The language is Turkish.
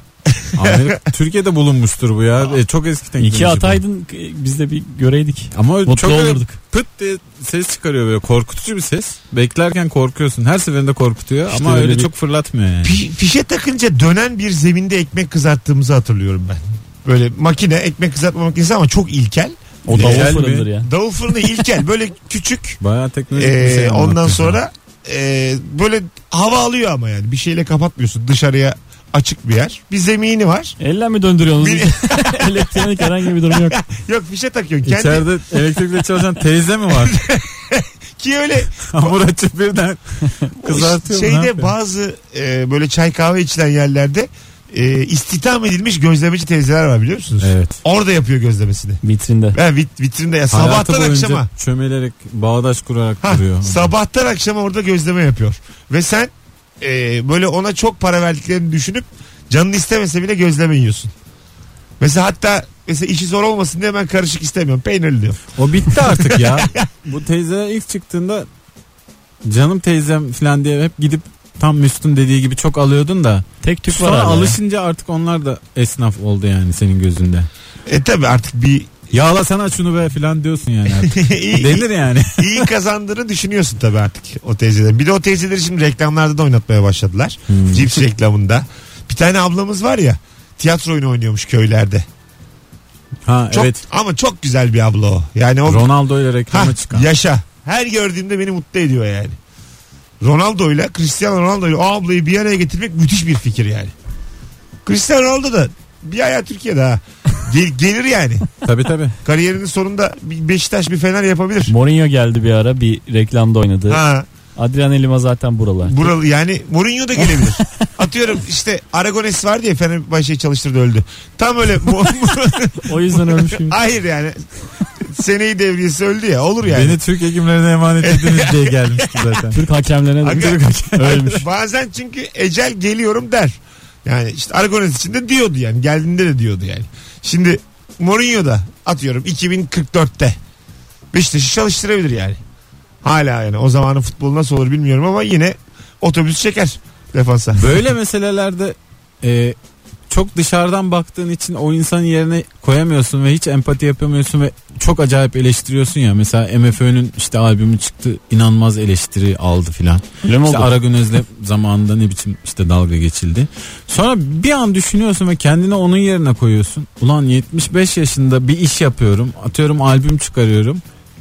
Amerika- Türkiye'de bulunmuştur bu ya. E, çok eski teknoloji. İki bu. ataydın e, biz de bir göreydik. Ama Mutlu çok öyle olurduk. pıt diye ses çıkarıyor böyle korkutucu bir ses. Beklerken korkuyorsun. Her seferinde korkutuyor İşte ama öyle öyle bir- çok fırlatmıyor yani. Fi- fişe takınca dönen bir zeminde ekmek kızarttığımızı hatırlıyorum ben. Böyle makine ekmek kızartma makinesi ama çok ilkel. O davul Legal mi? fırındır ya. Davul fırını ilkel böyle küçük. Bayağı teknolojik bir Ee, şey. ama ondan hakikaten. sonra ee, böyle hava alıyor ama yani bir şeyle kapatmıyorsun dışarıya açık bir yer. Bir zemini var. Elle mi döndürüyorsunuz? Bir- Elektronik herhangi bir durum yok. Yok fişe takıyorsun. Kendi, İçeride elektrikle çalışan teyze mi var? Ki öyle Hamur açıp birden kızartıyor. mu? Ne şeyde yapıyor? bazı ee, böyle çay kahve içilen yerlerde ee, istihdam edilmiş gözlemeci teyzeler var biliyor musunuz? Evet. Orada yapıyor gözlemesini. Vitrinde. Ben vit, vitrinde ya Hayatı sabahtan boyunca akşama. Çömelerek bağdaş kurarak Ha, duruyor. sabahtan akşama orada gözleme yapıyor. Ve sen e, böyle ona çok para verdiklerini düşünüp canını istemese bile gözleme yiyorsun. Mesela hatta mesela işi zor olmasın diye ben karışık istemiyorum. Peynirli diyorum. O bitti artık ya. Bu teyze ilk çıktığında canım teyzem falan diye hep gidip tam Müslüm dediği gibi çok alıyordun da. Tek tük var Sonra hala ya. alışınca artık onlar da esnaf oldu yani senin gözünde. E tabi artık bir Yağla sana şunu be falan diyorsun yani artık. iyi, Denir yani. iyi kazandığını düşünüyorsun tabi artık o teyzeden. Bir de o teyzeleri şimdi reklamlarda da oynatmaya başladılar. Cips reklamında. Bir tane ablamız var ya tiyatro oyunu oynuyormuş köylerde. Ha Çok, evet. Ama çok güzel bir abla o. Yani o Ronaldo ile reklama Ha, çıkan. yaşa. Her gördüğümde beni mutlu ediyor yani. Ronaldo'yla Cristiano Ronaldo'yla o ablayı bir araya getirmek müthiş bir fikir yani. Cristiano Ronaldo da bir ayağı Türkiye'de ha. Gel- gelir yani. Tabii tabii. Kariyerinin sonunda bir Beşiktaş bir Fener yapabilir. Mourinho geldi bir ara bir reklamda oynadı. Ha. Adrian Elima zaten buralar. Buralı yani Mourinho da gelebilir. Atıyorum işte Aragones var diye Fenerbahçe'yi çalıştırdı öldü. Tam öyle O yüzden ölmüşüm. hayır yani seneyi devriyesi öldü ya olur yani. Beni Türk hekimlerine emanet ettiniz diye gelmişti zaten. Türk hakemlerine Aga- de ölmüş. Bazen çünkü ecel geliyorum der. Yani işte Aragones için de diyordu yani. Geldiğinde de diyordu yani. Şimdi Mourinho da atıyorum 2044'te Beşiktaş'ı çalıştırabilir yani. Hala yani o zamanın futbolu nasıl olur bilmiyorum ama yine otobüs çeker defansa. Böyle meselelerde e, çok dışarıdan baktığın için o insanın yerine koyamıyorsun ve hiç empati yapamıyorsun ve çok acayip eleştiriyorsun ya. Mesela MFÖ'nün işte albümü çıktı inanılmaz eleştiri aldı filan. Öyle mi İşte oldu? Aragün Özlem zamanında ne biçim işte dalga geçildi. Sonra bir an düşünüyorsun ve kendini onun yerine koyuyorsun. Ulan 75 yaşında bir iş yapıyorum. Atıyorum albüm çıkarıyorum.